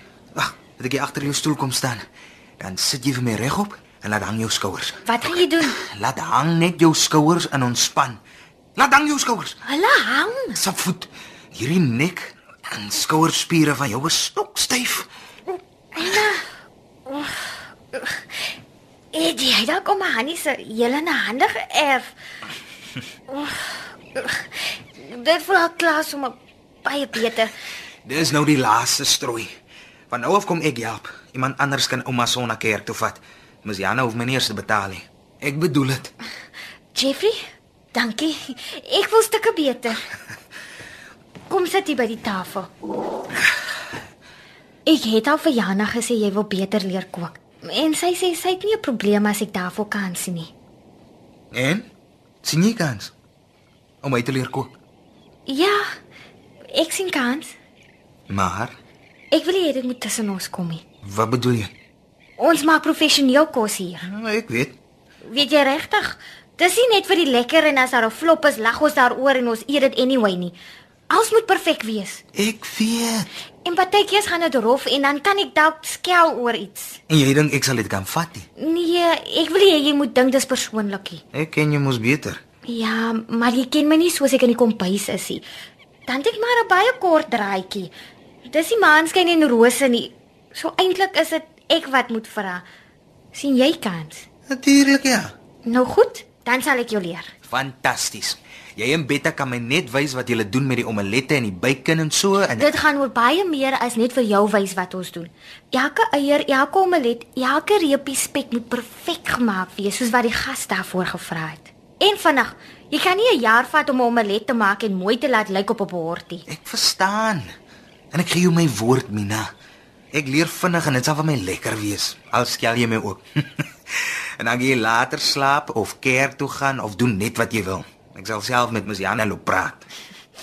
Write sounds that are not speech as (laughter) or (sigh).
Wag, dat ek hier agter jou stoel kom staan. Dan sit jy vir my regop en laat hang jou skouers. Wat gaan jy doen? Laat hang net jou skouers en ontspan. Laat hang jou skouers. Hulle hang. Sap voet. Hierdie nek en skouerspiere van jou is stokstyf. Eddie, Eh, hy dalk om Hannie se hele na hande geërf. Dit voel al klaar so maar baie beter. Dis nou die laaste strooi. Van nou af kom ek help. Iemand anders kan ouma Sonna kerk toe vat. Ms Jana hoef my nie eers te betaal nie. Ek bedoel dit. Jeffrey, dankie. Ek voel stukke beter. Kom sit hier by die tafel. Ek het al vir Jana gesê jy wil beter leer kook. En sy sê sy het nie 'n probleem as ek daarvoor kan sien nie. En sien jy kans om my te leer kook? Ja, ek sien kans. Maar Ek wil nie hê dit moet tussen ons kom nie. wat bedoel jy? Ons maak professioneel kos hier. Nou, ek weet. Weet jy regtig? Dis nie net vir die lekker en as daar 'n flop is, lag ons daaroor en ons eet dit anyway nie. Alles moet perfek wees. Ek weet. En partykeer gaan dit rof en dan kan ek dalk skel oor iets. En jy dink ek sal dit kan vat? nie? Nee, ek wil nie hê jy moet dink dis persoonlikie. Ek ken jou mos beter. Ja, maar jy ken my nie soos ek in die kombuis is nie. Dan het ek maar 'n baie kort draaitjie. Dis die maanskyn en rose nie. So eintlik is dit ek wat moet vra. sien jy kans? Natuurlik ja. Nou goed, dan sal ek jou leer. Fantasties. Jy en Betta kan my net wys wat jy doen met die omelette en die bacon en so en Dit gaan oor baie meer as net vir jou wys wat ons doen. Elke eier, elke omelet, elke reepie spek moet perfek gemaak wees soos wat die gas daarvoor gevra het. En vinnig, jy kan nie 'n jaar vat om 'n omelet te maak en mooi te laat lyk op 'n bordjie. ek verstaan. En ek gee jou my woord, Mina. Ek leer vinnig en dit sal vir my lekker wees. Al skel jy my ook. (laughs) en dan gaan jy later slaap of kerk toe gaan of doen net wat jy wil. Ek sal self met Ms Jana loop praat.